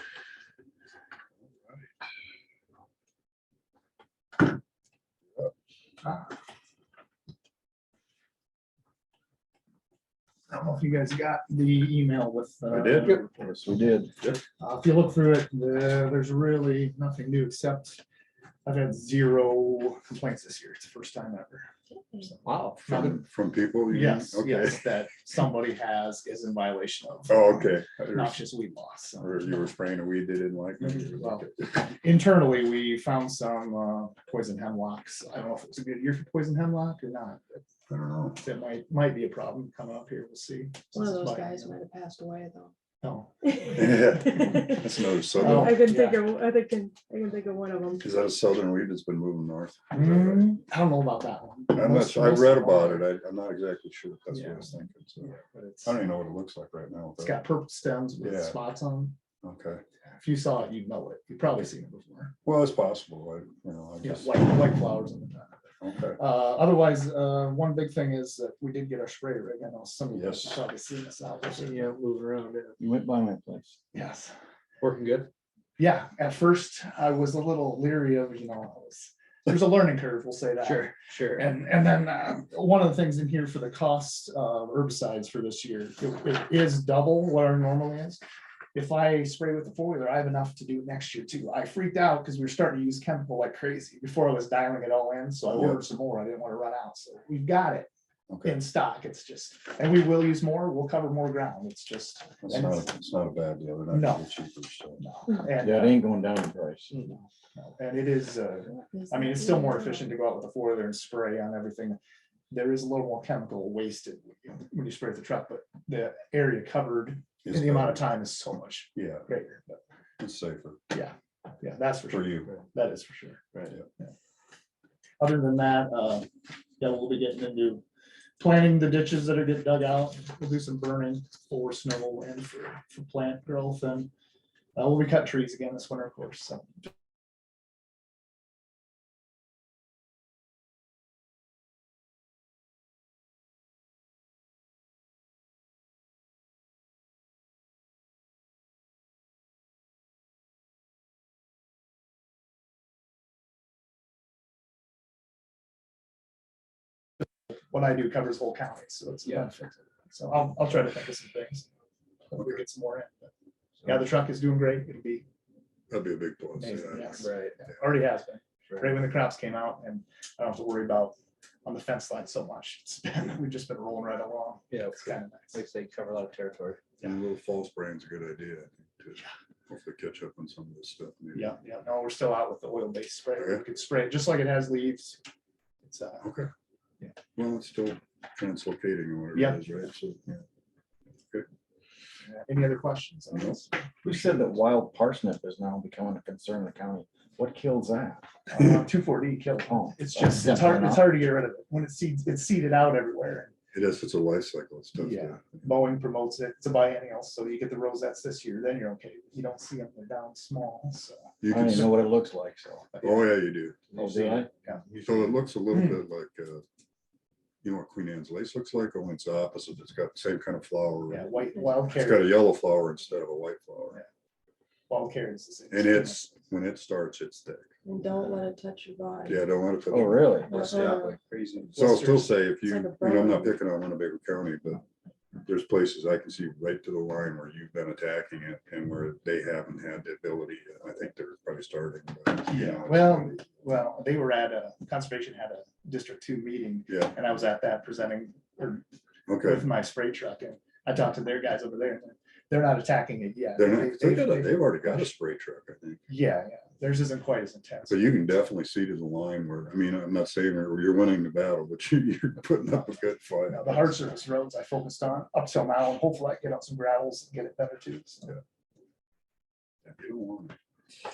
I don't know if you guys got the email with. uh, I did. Yes, We did. Uh, If you look through it, the- there's really nothing new except I've had zero complaints this year. It's the first time ever. Wow. From from people? you mean? Yes, Okay. yes, that somebody has is in violation of. Oh, okay. Noxious weed laws. so. Or you were spraying a weed they didn't like. maybe. Well, Internally, we found some uh, poison hemlocks. I don't know if it was a good year for poison hemlock or not. I don't know. That might, might be a problem coming up here. We'll see. One of those But- uh, guys might have passed away though. No, Yeah, That's another Oh. southern, I can think of, I think, I can think of one of them. is that a southern weed that's been moving north? I don't know about that one. I'm not, sure. I read about it. I, I'm not exactly sure. That's what I was thinking. So Yeah, but I it's- don't even know what it looks like right now. It's but- got purple stems Yeah. with spots on. 'em. Okay. If you saw it, you'd know it. You've probably seen it before. Well, it's possible. I, you know, I Yeah, just, white, white flowers on the top. okay. Uh, otherwise, uh, one big thing is that we did get our spray rig. I know some of you guys Yes. probably seen this out. Yeah, move around, yeah. You went by my place. Yes. working good. Yeah, at first I was a little leery of, you know, I was, there's a learning curve, we'll say that. sure. And, and then uh, one of the things in here for the cost of herbicides for this year, it- it is double what our normal is. If I spray with the four wheeler, I have enough to do next year too. I freaked out because we were starting to use chemical like crazy before I was dialing it all in, so I Yeah. ordered some more. I didn't want to run out, so we've got it Okay. in stock. It's just, and we will use more, we'll cover more ground. It's just, It's not, it's not a bad deal. They're No. not really cheaper. So no. And, Mm-hmm. Yeah, it ain't going down in price. and it is, uh, I mean, it's still more efficient to go out with a four wheeler and spray on everything. There is a little more chemical wasted when you spray the truck, but the area covered and it's the amount of better. time is so much Yeah, greater. But it's safer yeah, that's for for sure. you. That is for sure. Right. Yeah. Other than that, uh, yeah, we'll be getting into planting the ditches that are getting dug out. We'll do some burning for snow and for, for plant growth and uh, we'll be cut trees again this winter, of course, so. what I do covers whole county, so it's. a Yeah. benefit. So I'll, I'll try to think of some things. Hopefully we get some more in. but, Yeah, the truck is doing great. It'll be That'd be a big plus. amazing. yeah. Yes, Right. already has been. Right when the crops came out and I don't have to worry about on the fence line so much. It's been, we've just been rolling right along. Yeah, It's kind of nice. like they cover a lot of territory. And a little false brain's a good idea I think, to hopefully catch up on some of this stuff. maybe. Yeah, yeah. No, we're still out with the oil-based spray. Okay. We could spray it just like it has leaves. It's, uh, Okay. Yeah. Well, it's still translocating or whatever Yeah. it is, right? So, yeah. any other questions? on No. this? Who said that wild parsnip is now becoming a concern in the county? What kills that? Uh, Two four D kill. Oh, It's just, it's hard, it's hard to get rid of it. When it seeds, it's seeded out everywhere. It is, it's a life cycle. It's tough. Yeah. Boeing promotes it. It's a biennial, so you get the rosettes this year, then you're okay. You don't see them, they're down small, so. You I can, don't even s- know what it looks like, so. oh, yeah, you do. Oh, did I? So it looks a little bit like, uh, you know what Queen Anne's lace looks like? Only it's opposite. It's got the same kind of Yeah, flower. white, wild It's got carrot, a yellow flower instead of a white flower. wild carrots. is- And it's, when it starts, it's thick. And don't let it touch your body. Yeah, don't let it. Oh, really? Uh-huh. Crazy. So I'll still say if It's you, like a you know, I'm not burn. picking on Winnebago County, but there's places I can see right to the line where you've been attacking it and where they haven't had the ability. I think they're probably starting. but, you Yeah, know, well, well, they were at a, conservation had a District Two meeting, Yeah, and I was at that presenting or okay. with my spray truck, and I talked to their guys over there, and they're not attacking it yet. They're not, They- they they- got a- they- they've already got a spray truck, I think. Yeah, yeah, theirs isn't quite as intense. So you can definitely see to the line where, I mean, I'm not saying you're you're winning the battle, but you- you're putting up a good fight. Now, The hard surface roads I focused on up till now, and hopefully I get out some gravels and get it better too. so. If